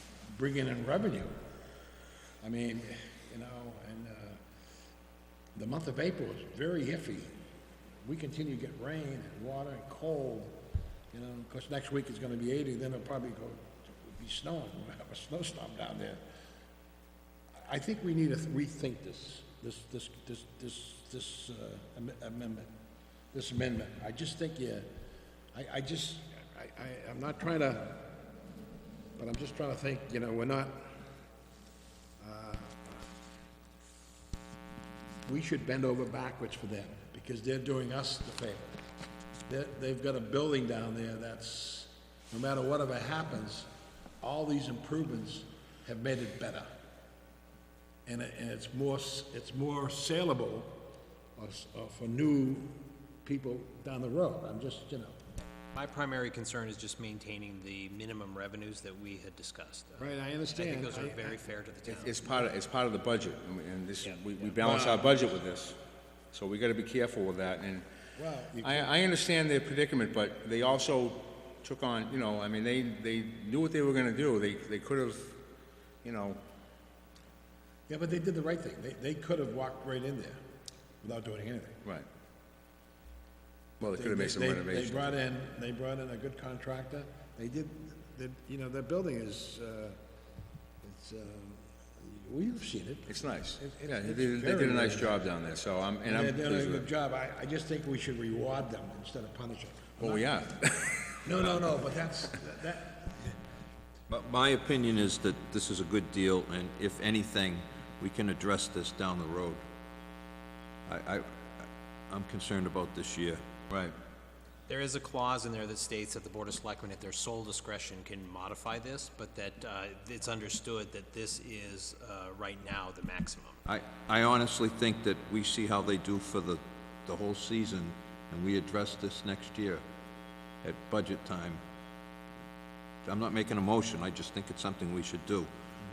bringing in revenue. I mean, you know, and, uh, the month of April is very iffy. We continue to get rain and water and cold, you know, of course, next week it's gonna be eighty, then it'll probably go, be snowing, we'll have a snowstorm down there. I think we need to rethink this, this, this, this, this, this uh, am- amendment, this amendment. I just think, yeah, I, I just, I, I, I'm not trying to, but I'm just trying to think, you know, we're not, uh, we should bend over backwards for them, because they're doing us the favor. They're, they've got a building down there that's, no matter whatever happens, all these improvements have made it better and it, and it's more, s- it's more saleable or s- or for new people down the road, I'm just, you know, My primary concern is just maintaining the minimum revenues that we had discussed. Uh, right, I I understand. think those are I- very fair to the town. It's part of, it's part of the budget, and we- and this, we we balance our budget with this, so we gotta be careful with that, and Well, you- I, I understand their predicament, but they also took on, you know, I mean, they, they knew what they were gonna do, they, they could've, you know, Yeah, but they did the right thing, they, they could have walked right in there without doing anything. right. Well, they They- could've made some they- they- They renovations. brought in, they brought in a good contractor, they did, they, you know, that building is, uh, it's, um, well, you've seen it. It's nice, It- it- yeah, they it's did, they very did a nice nice. job down there, so I'm, and I'm They're doing a pleased with good it. job, I, I just think we should reward them instead of punish them. Oh, yeah, No, no, no, but that's, that, But my opinion is that this is a good deal, and if anything, we can address this down the road. I, I, I'm concerned about this year. right, There is a clause in there that states that the Board of Selectmen, at their sole discretion, can modify this, but that uh, it's understood that this is, uh, right now, the maximum. I, I honestly think that we see how they do for the, the whole season, and we address this next year at budget time. I'm not making a motion, I just think it's something we should do.